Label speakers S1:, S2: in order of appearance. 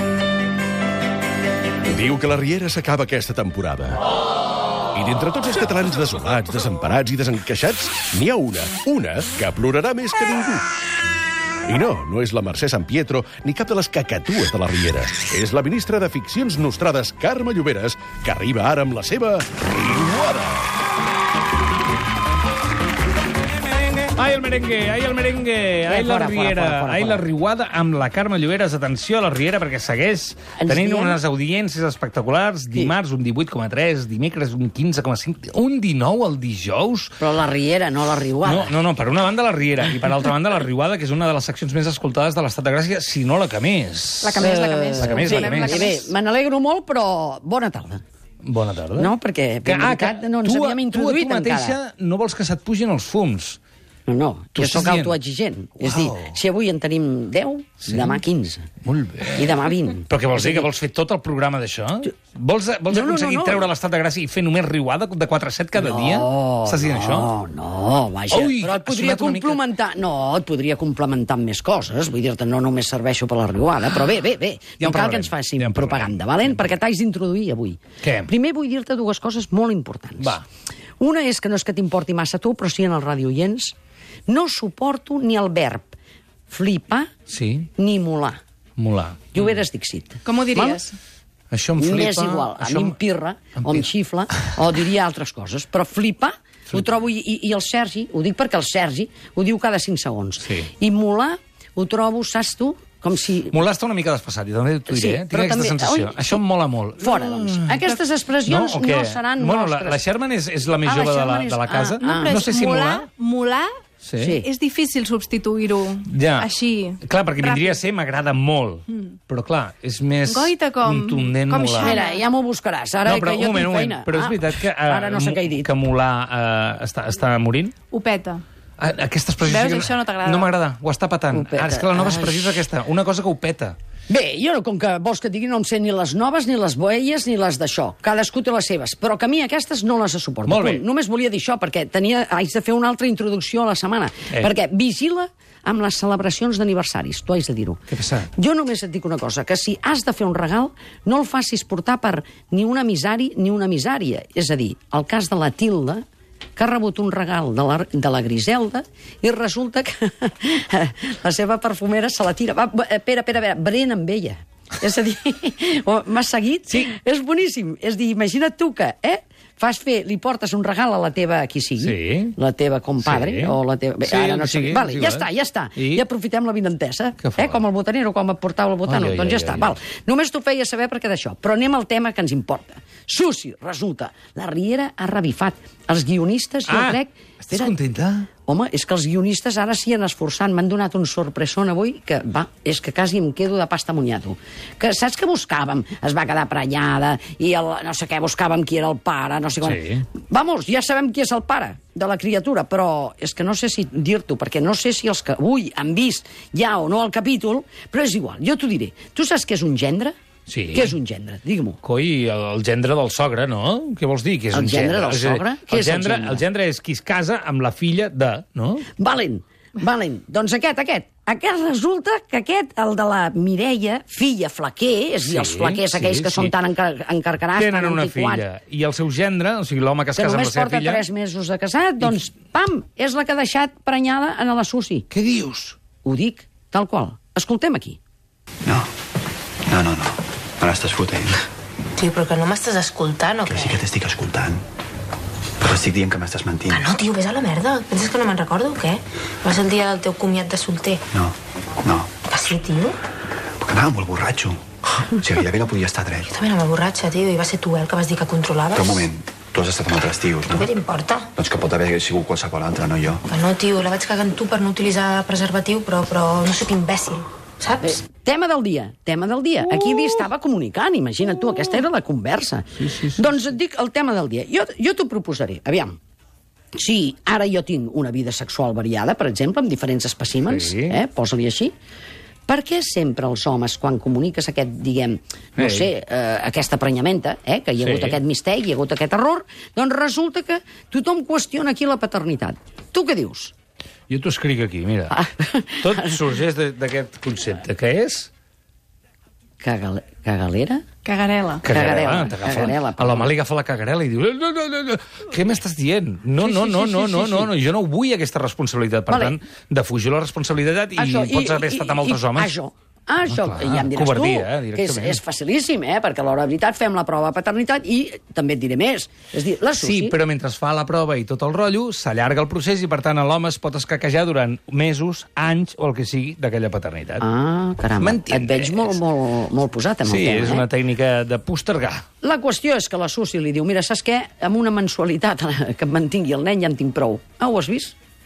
S1: Diu que la Riera s'acaba aquesta temporada. I d'entre tots els catalans desolats, desemparats i desencaixats, n'hi ha una, una, que plorarà més que ningú. I no, no és la Mercè San Pietro ni cap de les cacatues de la Riera. És la ministra de Ficcions Nostrades, Carme Lloberes, que arriba ara amb la seva riuada.
S2: Ai, el merengue, ai, el merengue, ai, la
S3: Eh, fora, fora,
S2: riera,
S3: fora, fora,
S2: ai, la
S3: fora.
S2: riuada amb la Carme Lloberes. Atenció a la riera, perquè segueix
S3: Ens
S2: tenint
S3: diem-
S2: unes audiències espectaculars. Dimarts un 18,3, dimecres un 15,5, un 19 el dijous.
S3: Però la Riera, no la Riuada.
S2: No, no, no, per una banda la Riera i per altra banda la Riuada, que és una de les seccions més escoltades de l'Estat de Gràcia, si no la que més.
S4: La que més, la que més.
S2: La que més, la que
S4: Confirmem
S2: més. Eh?
S3: Bé, me n'alegro molt, però bona tarda.
S2: Bona tarda.
S3: No, perquè, ben veritat, no ens havíem introduït
S2: ah, tu, tu mateixa
S3: encara.
S2: no vols que se't pugin els fums.
S3: No, no,
S2: Tu
S3: jo
S2: estàs
S3: sóc
S2: dient-
S3: autoexigent. És a
S2: Uau.
S3: dir, si avui en tenim 10, sí? demà 15.
S2: Molt bé.
S3: I demà 20.
S2: Però què vols dir? Que vols fer tot el programa d'això? Vols, vols
S3: No, no,
S2: aconseguir
S3: no, no.
S2: treure l'estat de gràcia i fer només riuada de 4 a 7 cada dia? Estàs dient
S3: Oh, no,
S2: això?
S3: No, no, vaja.
S2: Ui,
S3: però et
S2: ha
S3: podria
S2: sonat una mica-
S3: complementar... No, et podria complementar amb més coses. Vull dir-te, no només serveixo per la riuada, però bé, bé, bé.
S2: Ja en
S3: no cal
S2: parlarem,
S3: que ens facin
S2: ja en parlarem.
S3: propaganda, valent? Perquè t'haig d'introduir avui.
S2: Què?
S3: Primer vull dir-te dues coses molt importants.
S2: Va.
S3: Una és que no és que t'importi massa a tu, però sí en els radioients. No suporto ni el verb flipar
S2: Sí,
S3: ni molar.
S2: molar.
S3: Lloberes Dixit.
S4: Com ho diries?
S2: Això em flipa.
S3: M'és igual, a
S2: això
S3: mi em pirra, o em xifla, o diria altres coses. Però flipar, ho trobo... I, i- I el Sergi, ho dic perquè el Sergi ho diu cada 5 segons.
S2: Sí.
S3: I molar, ho trobo, saps tu, com si...
S2: Molar està una mica despassat, i també t'ho diré.
S3: Sí,
S2: eh? Tinc
S3: però
S2: aquesta
S3: també-
S2: sensació.
S3: oi?
S2: Això em mola molt. Ah.
S3: Fora, doncs. Aquestes expressions
S2: Mm, o què?
S3: no seran
S2: bueno,
S3: nostres.
S2: La, la Sherman és, és la més
S3: Ah, la
S2: jove de, la,
S3: Sherman és-
S2: de la casa.
S3: ah, ah. No, però
S2: no sé si molar...
S4: Molar,
S2: Sí.
S3: Sí.
S4: és difícil substituir-ho
S2: Ja.
S4: així. Mm.
S2: Clar, perquè vindria a ser m'agrada molt. Però clar, és més
S4: Goita com-
S2: contundent
S4: com
S2: molar.
S4: Sherman.
S3: Mira, ja m'ho buscaràs, ara
S2: no, però
S3: que jo
S2: un moment,
S3: tinc
S2: un
S3: feina.
S2: moment. Però és
S3: Ah,
S2: veritat que, eh,
S3: ara no sé què he dit.
S2: que Molar eh, està, està morint?
S4: Ho peta.
S2: Ah, Aquesta expressió...
S4: Veus,
S2: sí que
S4: això no t'agrada.
S2: No m'agrada, ho està petant.
S3: Ho peta.
S2: Ah, és que la nova
S3: Ai.
S2: expressió és aquesta, una cosa que ho peta.
S3: Bé, jo, com que vols que et digui, no em sé ni les noves, ni les boelles, ni les d'això. Cadascú té les seves, però que a mi aquestes no les suporto.
S2: Molt bé.
S3: Punt. Només volia dir això, perquè tenia, haig de fer una altra introducció a la setmana.
S2: Eh.
S3: Eh. Perquè vigila amb les celebracions d'aniversaris, tu haig de dir-ho.
S2: Què passa?
S3: Jo només et dic una cosa, que si has de fer un regal, no el facis portar per ni una misari ni una misària. És a dir, el cas de la Tilda, que ha rebut un regal de la, de la Griselda i resulta que la seva perfumera se la tira. Va, va, eh, espera, espera, espera, brena amb ella. És a dir, o- m'ha seguit? Sí. És boníssim. És a dir, imagina't tu que, eh? Fas fer, li portes un regal a la teva, qui sigui,
S2: Sí.
S3: la teva compadre,
S2: Sí.
S3: o la teva... Bé,
S2: Sí,
S3: ara
S2: el
S3: no
S2: que
S3: sé.
S2: sigui,
S3: vale,
S2: és
S3: ja
S2: igual.
S3: està, ja està.
S2: I?
S3: I aprofitem la vinentesa,
S2: Què fa?
S3: eh? com el botanero, com em portava el botano.
S2: Ai, ai,
S3: doncs
S2: ai,
S3: ja està,
S2: ai,
S3: val.
S2: ai.
S3: Només t'ho feia saber perquè d'això. Però anem al tema que ens importa. Susi, resulta, la Riera ha revifat. Els guionistes, jo
S2: Ah,
S3: crec...
S2: estàs contenta?
S3: Home, és que els guionistes ara s'hi han esforçant. M'han donat un sorpresón avui que, va, és que quasi em quedo de pasta munyato. Que saps que buscàvem? Es va quedar prenyada i el, no sé què, buscàvem qui era el pare, no sé com.
S2: Sí.
S3: Vamos, ja sabem qui és el pare de la criatura, però és que no sé si dir-t'ho, perquè no sé si els que avui han vist ja o no el capítol, però és igual, jo t'ho diré. Tu saps què és un gendre?
S2: Sí.
S3: Què és un gendre? Digue-m'ho.
S2: Coi, el, el gendre del sogre, no? Què vols dir? Que és un
S3: El gendre del
S2: És a dir,
S3: sogre? Què
S2: El
S3: és el
S2: gendre,
S3: gendre?
S2: el gendre és qui es casa amb la filla de, no?
S3: Valen, valen. Doncs aquest, aquest. Aquest resulta que aquest, el de la Mireia, filla flaquer, és a dir, els
S2: Sí,
S3: flaquers
S2: sí,
S3: aquells que
S2: sí.
S3: són tan encar encarcarats,
S2: Tenen
S3: tan
S2: una
S3: antiquats,
S2: filla. I el seu gendre, o sigui, l'home que es
S3: que
S2: casa amb la
S3: només
S2: seva
S3: porta
S2: filla...
S3: tres mesos de casat, doncs, pam, és la que ha deixat prenyada en la Susi.
S2: Què dius?
S3: Ho dic, tal qual. Escoltem aquí.
S5: No, no, no, no. Me n'estàs fotent.
S6: Tio, però que no m'estàs escoltant o
S5: Que
S6: què?
S5: sí que t'estic escoltant. Però estic dient que m'estàs mentint.
S6: Que no, tio, vés a la merda. Penses que no me'n recordo o què? Va ser el dia del teu comiat de solter.
S5: No, no.
S6: Que sí, tio?
S5: Perquè anava molt borratxo. O sigui, gairebé no podia estar dret.
S6: També anava borratxa, tio, i va ser tu eh, el que vas dir que controlaves.
S5: Però un moment, tu has estat amb altres tios,
S6: Què
S5: no?
S6: t'importa?
S5: Doncs que pot haver sigut qualsevol altre, no jo.
S6: Que no, tio, la vaig cagar en tu per no utilitzar preservatiu, però, però no sóc imbècil,
S3: Bé,
S6: saps?
S3: Eh, tema del dia, tema del dia. Aquí li estava comunicant, imagina't tu, aquesta era la conversa. Uh! Sí, sí, sí. Doncs et dic el tema del dia. Jo, jo t'ho proposaré, aviam. Si ara jo tinc una vida sexual variada, per exemple, amb diferents espècimens,
S2: Sí.
S3: eh, posa-li així, Per què sempre els homes, quan comuniques aquest, diguem, no
S2: Ei.
S3: sé, eh, aquesta prenyamenta, eh, que hi ha
S2: Sí.
S3: hagut aquest misteri, hi ha hagut aquest error, doncs resulta que tothom qüestiona aquí la paternitat. Tu què dius?
S2: Jo t'ho escric aquí, mira.
S3: Ah.
S2: Tot sorgeix de- d'aquest concepte, que és...
S3: Cagal cagalera?
S4: Cagarela.
S3: Cagarela, eh?
S2: t'agafa la-
S3: cagarela,
S2: A
S3: perdó.
S2: l'home li agafa la cagarela i diu... "Eh, No, no, no, no. Què m'estàs dient? No,
S3: Sí,
S2: no,
S3: sí,
S2: no,
S3: sí,
S2: no,
S3: sí,
S2: no,
S3: sí,
S2: no,
S3: sí.
S2: no, jo no vull aquesta responsabilitat. Per
S3: Vale.
S2: tant, defujo la responsabilitat i
S3: Això,
S2: pots haver estat amb altres homes.
S3: Això, això,
S2: Ah,
S3: no,
S2: clar.
S3: ja em diràs
S2: Covardia, eh,
S3: tu, que és,
S2: directament.
S3: és facilíssim, eh? perquè a l'hora de veritat fem la prova de paternitat i també et diré més. És a dir, l'associ...
S2: Sí, però mentre es fa la prova i tot el rotllo, s'allarga el procés i, per tant, l'home es pot escaquejar durant mesos, anys o el que sigui d'aquella paternitat.
S3: Ah, caramba, et
S2: M'entiendes?
S3: veig molt, molt, molt posat amb
S2: sí,
S3: el tema.
S2: és una
S3: eh?
S2: tècnica de postergar.
S3: La qüestió és que la Susi li diu, mira, saps què? Amb una mensualitat que em mantingui el nen ja en tinc prou. Ah, ho has vist?